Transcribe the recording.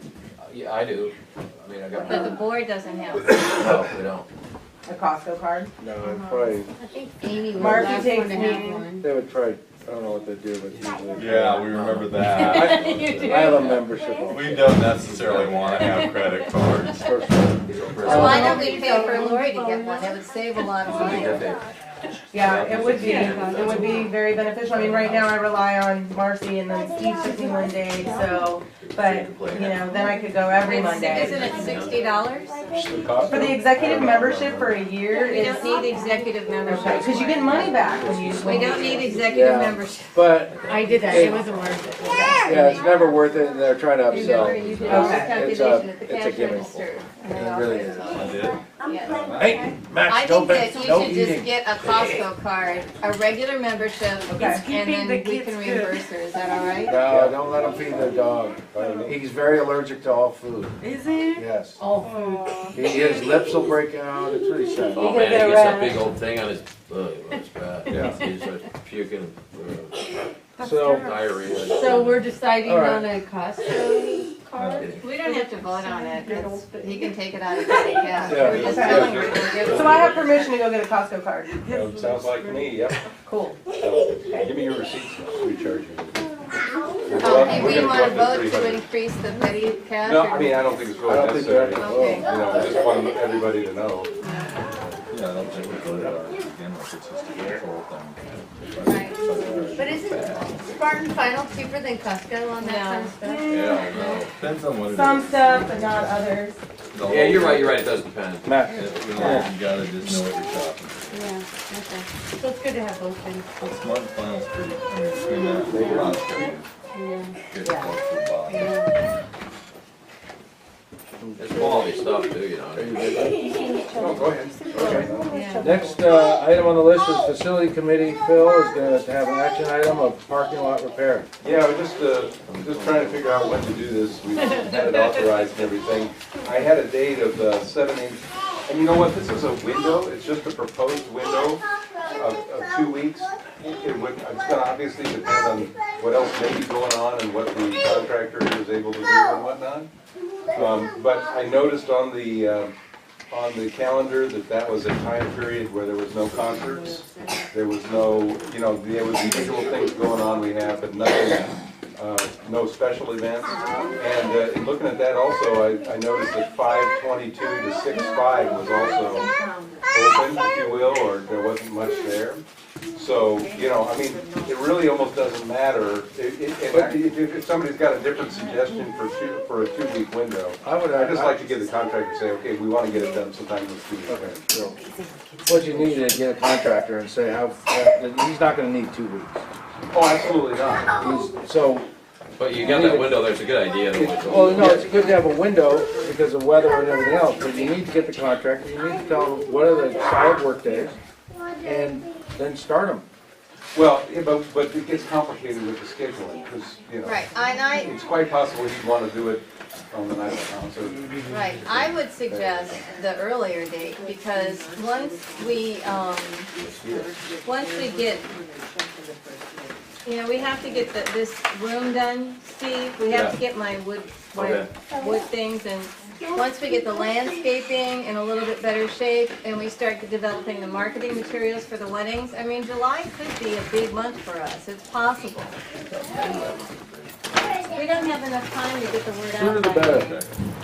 Uh, Yeah, I do. I mean, I got, But the no, board doesn't have. we don't. A Costco card. no, it'd probably, I think Amy was the Marky last takes one to me. have one. they would try, I don't know what they do, but usually. Yeah, we remember that. I have a membership. We don't necessarily want to have credit cards. First one. These are So why presents. don't we pay for Lori to get one? It would save a lot of money. Good day. Yeah, it would be, um, it would be very beneficial, I mean, right now I rely on Marcy and then Steve took me one day, so, but, you know, then I could go every It's- Isn't Monday. it sixty dollars? the cost For of- the executive membership for a year We is, don't need executive membership. because you get money back when you. We don't need executive Yeah. membership. But, I did that, it wasn't worth it. yeah, it's never worth it, and they're trying to Remember, upsell. you did all all this this Okay. calculation calculation It's at the a- at the it's a cash cash gimmick. register. It really is. I did. Hey, I Max, think don't, that you be- don't should eating. just get a Costco card, a regular membership, and Okay. then we can reimburse her, is that all right? No, don't let him feed the dog. He's very allergic to all food. Is he? Yes. All food. His lips will break out, it's really sad. Oh, man, he gets that big old thing on his, uh, on his back. Yeah. He starts puking, uh, So, diarrhea. So we're deciding All right. on a Costco card? We don't have to vote on it, it's, he can take it out of that, yeah. Yeah. We're just Okay. telling her, we'll give it. So I have permission to go get a Costco card, That Sounds like to me, yep. cool. So, Give me your receipts, we charge you. Um, We're do we gonna go want up to vote $300. to increase the petty cash? No, or- I mean, I don't think it's I really don't think necessary, you that- Okay. know, I just want everybody to know. Yeah, I don't think we voted on it to begin with, it's just a control thing. Right. But isn't Spartan Final cheaper than Costco on that kind of stuff? Yeah, no. Depends on what it is. Some stuff, but not others. Yeah, you're right, you're right, it does depend. Yeah, Max, You know, you gotta just know what you're shopping. Mm. Yeah, okay. So it's good to have both things. But Smart and Final's pretty, I mean, between that and Costco, Yeah. you get close to the bottom. It's quality stuff too, you know. No, Oh, go ahead. next uh, item on the list is Facility Committee. Phil is gonna have an action item of parking lot repair. Yeah, we're just, uh, just trying to figure out when to do this, we had it authorized and everything. I had a date of uh, seven, eight, and you know what, this is a window, it's just a proposed window of, of two weeks. It would, it's gonna obviously depend on what else may be going on and what the contractor is able to do and whatnot. Um, but I noticed on the, uh, on the calendar that that was a time period where there was no concerts. There was no, you know, there was the usual things going on we have, but nothing, uh, no special events. And uh, in looking at that also, I, I noticed that five twenty-two to six five was also open, Um, if you will, or there wasn't much there. So, you know, I mean, it really almost doesn't matter. It- it- and I- If, if somebody's got a different suggestion for two, for a two-week window, I would, uh, I'd just like I, to give the contractor, say, okay, we want to get it done sometime this week. okay, so, what you need is get a contractor and say how, he's not gonna need two weeks. Oh, absolutely not. He's, so, But you got that window there, it's a good idea. to watch all Well, the- no, it's good to have a window because of weather and everything else, but you need to get the contractor, you need to tell them what are the solid work days, and then start them. Well, yeah, but, but it gets complicated with the scheduling, because, you know, Right, and I, it's quite possible he'd want to do it on the night of the concert. right, I would suggest the earlier date, because once we, um, once we get, you know, we have to get the, this room done, Steve, we have to get my wood, my Okay. wood things, and once we get the landscaping in a little bit better shape, and we start developing the marketing materials for the weddings, I mean, July could be a big month for us, it's possible. We don't have enough time to get the word out. Sooner the by then. better.